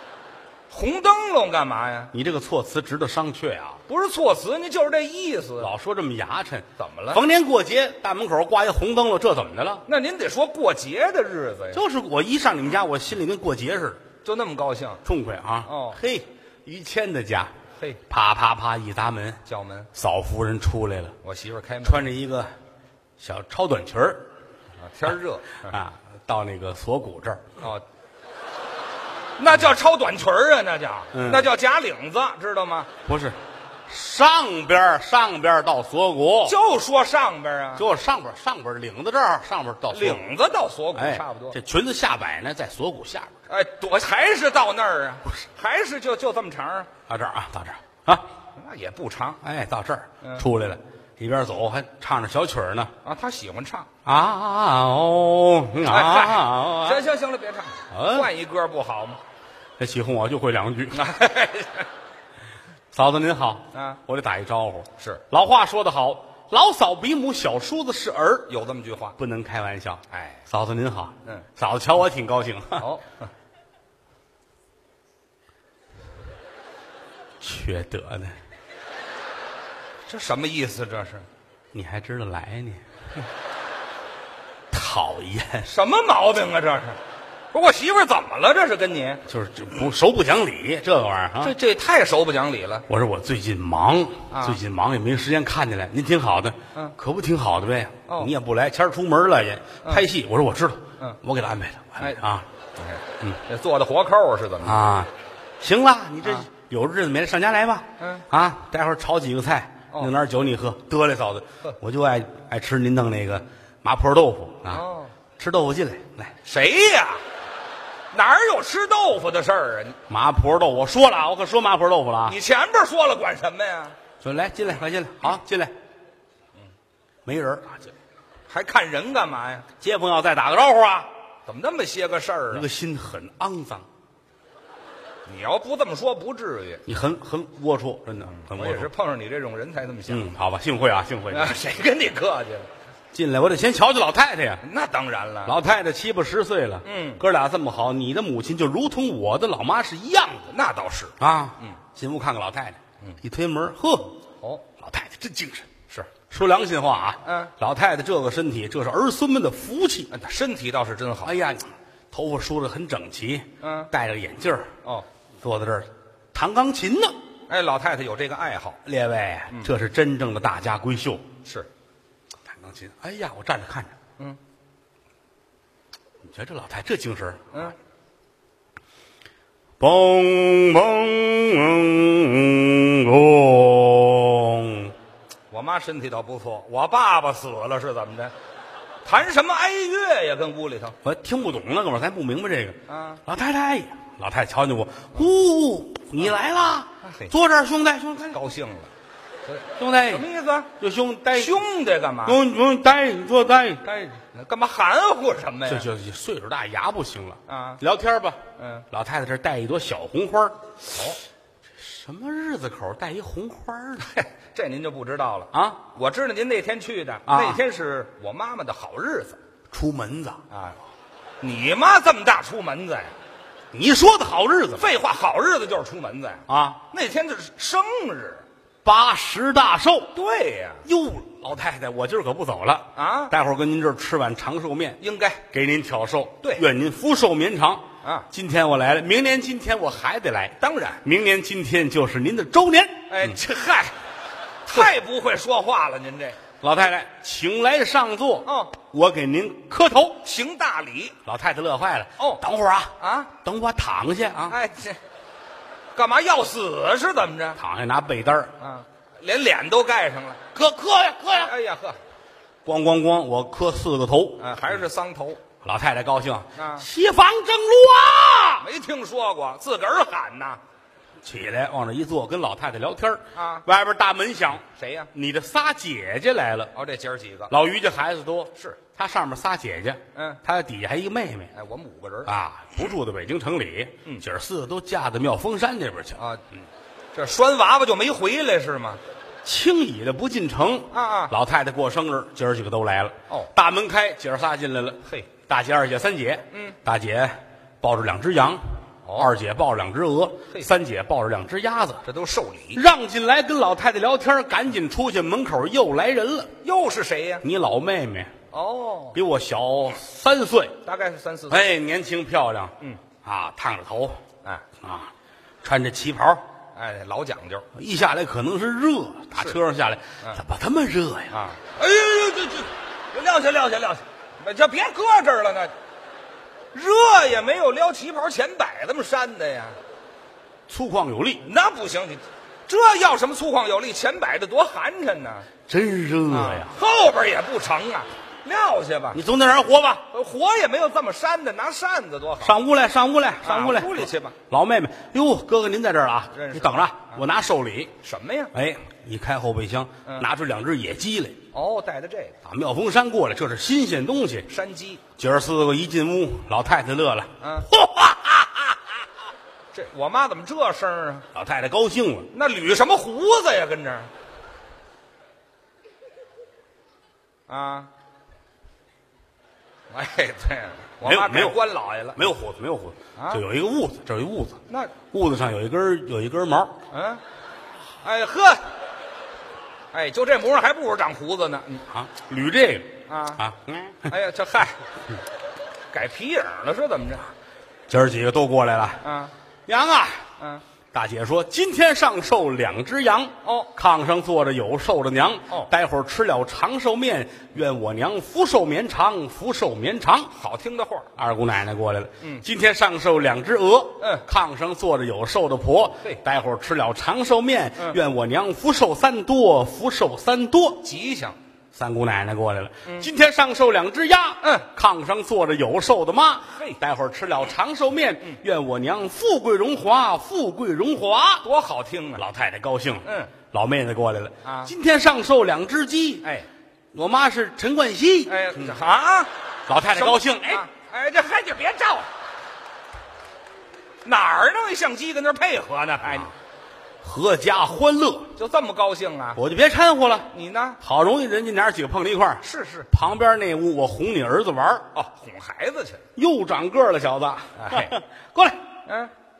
红灯笼干嘛呀？你这个措辞值得商榷啊！不是措辞，您就是这意思。老说这么牙碜，怎么了逢年过节，大门口挂一红灯笼，这怎么的了？那您得说过节的日子呀，就是我一上你们家，我心里跟过节似的，就那么高兴？痛快啊！哦嘿，于谦的家，嘿，啪啪啪一砸门，叫门，嫂夫人出来了，我媳妇儿开门，穿着一个小超短裙儿啊天儿热啊，到那个锁骨这儿，哦，那叫超短裙儿啊，那叫嗯那叫假领子，知道吗？不是，上边儿上边儿到锁骨，就说上边啊，就上边儿上边儿领子这儿上边儿到锁骨领子到锁骨哎，差不多。这裙子下摆呢在锁骨下边儿哎，我还是到那儿啊，还是就就这么长啊，到这儿啊，到这儿啊，那也不长哎，到这儿、嗯出来了，一边走还唱着小曲儿呢。啊。他喜欢唱。啊哦哎嗨啊哦！行行行了，别唱啊了，换一歌不好吗？这起哄我就会两句。哎 嫂子您好，啊我得打一招呼。是老话说得好，老嫂比母，小叔子是儿，有这么句话，不能开玩笑。哎，嫂子您好，嗯嫂子瞧我挺高兴。好， 缺德呢，这什么意思？这是你还知道来呢？ 讨厌，什么毛病啊？这是，不是我媳妇儿怎么了？这是跟你就是这不熟不讲理这个玩意儿啊。这这太手不讲理了。我说我最近忙，啊最近忙也没时间看见来。您挺好的，嗯可不挺好的呗。哦你也不来，前儿出门了也拍戏。我说我知道，嗯我给他安排的，我安排的哎啊嗯，这做的活扣是怎么着？啊，行了，你这啊有日子没来上家来吧？嗯啊，待会儿炒几个菜，哦弄点酒你喝。得嘞，嫂子呵，我就爱爱吃您弄那个麻婆豆腐啊，哦，吃豆腐进来，来谁呀？哪儿有吃豆腐的事儿啊？你麻婆豆腐。我说了啊，我可说麻婆豆腐了啊。你前边说了，管什么呀？说来进来，快进来，嗯好进来。没人儿啊，进来还看人干嘛呀？街坊要再打个招呼啊。怎么那么些个事儿一啊个？心很肮脏，你要不这么说，不至于。你很很龌龊，真的很我龌也是龊。碰上你这种人才这么想。嗯，好吧，幸会啊，幸会。 啊，谁跟你客气了？进来，我得先瞧瞧老太太呀。那当然了。老太太七八十岁了，嗯哥俩这么好，你的母亲就如同我的老妈是一样那倒是。的啊。嗯，进屋看看老太太，一推门，呵，哦，老太太真精神。是，说良心话啊，嗯，老太太这个身体，这是儿孙们的福气。那身体倒是真好哎。呀，头发梳得很整齐，嗯戴着眼镜儿哦，坐在这儿弹钢琴呢。哎，老太太有这个爱好，列位，嗯这是真正的大家闺秀。是弹钢琴。哎呀，我站着看着，嗯，你瞧这老太这精神儿，嗯，嘣嘣嘣，我妈身体倒不错，我爸爸死了是怎么着？谈什么哀乐呀？跟屋里头我听不懂那哥们儿，咱不明白这个。啊，老太太，老太太瞧见我，呼，你来啦嘿！坐这儿，兄弟，兄弟，高兴了，兄 什么弟，意思啊？就兄弟，兄弟干嘛？兄兄呆，你坐呆。哎，干嘛含糊什么这呀？就就岁数大，牙不行了啊聊天吧，嗯，老太太这儿带一朵小红花哦，什么日子口儿带一红花儿呢？嘿这您就不知道了啊！我知道您那天去的，啊那天是我妈妈的好日子出门子，啊。你妈这么大出门子呀？你说的好日子废话，好日子就是出门子呀。啊，那天就是生日，八十大寿对呀、哟，老太太，我今儿可不走了啊待会儿跟您这儿吃碗长寿面，应该给您挑寿，对愿您福寿绵长啊今天我来了，明年今天我还得来，当然。明年今天就是您的周年。嗯哎，这嗨，太不会说话了，您这老太太，请来上座。哦，我给您磕头。行大礼老太太乐坏了。哦等会儿啊，啊！等我躺下啊，哎，这干嘛要死是怎么着？躺下拿被单儿，啊，连脸都盖上了。磕磕呀磕呀，哎呀呵，咣咣咣，我磕四个头。啊，还是桑头，老太太高兴，啊西方正路啊！没听说过，自个儿喊呐。起来往这一坐，跟老太太聊天儿啊外边大门响，谁呀、你的仨姐姐来了。哦，这姐儿几个？老于家孩子多，是他上面仨姐姐，嗯他底下还一个妹妹哎，我们五个人啊，不住在北京城里，嗯，姐儿四个都嫁到妙峰山这边去，啊，这拴娃娃就没回来是吗？轻易的不进城啊啊老太太过生日，姐儿几个都来了，哦大门开，姐儿仨进来了，嘿，大姐、二姐、三姐，嗯，大姐抱着两只羊，哦二姐抱着两只鹅，嘿三姐抱着两只鸭子，这都寿礼，让进来跟老太太聊天，赶紧出去，门口又来人了。又是谁呀、你老妹妹哦，比我小三岁，大概是三四岁。哎，年轻漂亮，嗯，啊，烫着头哎啊，穿着旗袍，哎，老讲究一下来可能是热，打车上下来，嗯怎么这么热呀？啊！哎呦呦，这这，撂下撂下撂下，那就别搁这儿了，那热也没有撩旗袍前摆那么扇的呀，粗犷有力，那不行，你这要什么粗犷有力？前摆的多寒碜呢，啊真热呀！后边也不成啊，撂下吧你，总得让人活吧？火也没有这么扇的，拿扇子多好。上屋来，上屋来，上屋来，啊屋里去吧。老妹妹，哟，哥哥您在这儿啊认，识你等着，我拿寿礼。什么呀？哎，一开后备箱，嗯拿出两只野鸡来，哦，带的这个打妙峰山过来，这是新鲜东西。山鸡，姐儿四个一进屋，老太太乐了，嗯嚯，这我妈怎么这声儿啊？老太太高兴了，那捋什么胡子呀？跟这儿啊？哎，对了，我没有妈没有改官老爷了。没有胡子，没有胡子啊，就有一个痦子，这有一痦子，那痦子上有一根儿有一根毛，嗯，哎呵，哎，就这模样还不如长胡子呢。嗯啊，捋这个啊啊， 嗯 哎呀，这嗨，改皮影了是怎么着？姐儿几个都过来了。啊，羊啊，嗯，大姐说今天上寿两只羊哦炕上坐着有寿的娘哦待会儿吃了长寿面，愿我娘福寿绵长，福寿绵长。好听的话，二姑奶奶过来了，嗯，今天上寿两只鹅，嗯炕上坐着有寿的婆，对待会儿吃了长寿面，嗯愿我娘福寿三多，福寿三多。吉祥。三姑奶奶过来了，今天上寿两只鸭，嗯炕上坐着有寿的妈，嘿嗯待会儿吃了长寿面，愿我娘富贵荣华，富贵荣华。多好听啊！老太太高兴，嗯，老妹子过来了，啊今天上寿两只鸡，哎我妈是陈冠希，嗯哎啊，老太太高兴，哎，啊哎，这嗨，就别照了，哪儿弄一相机跟那儿配合呢？哎，阖啊家欢乐，就这么高兴啊？我就别掺和了。你呢？好容易人家娘儿几个碰到一块儿，是是旁边那屋我哄你儿子玩儿哦，哄孩子去。又长个儿了，小子，哎 过来，嗯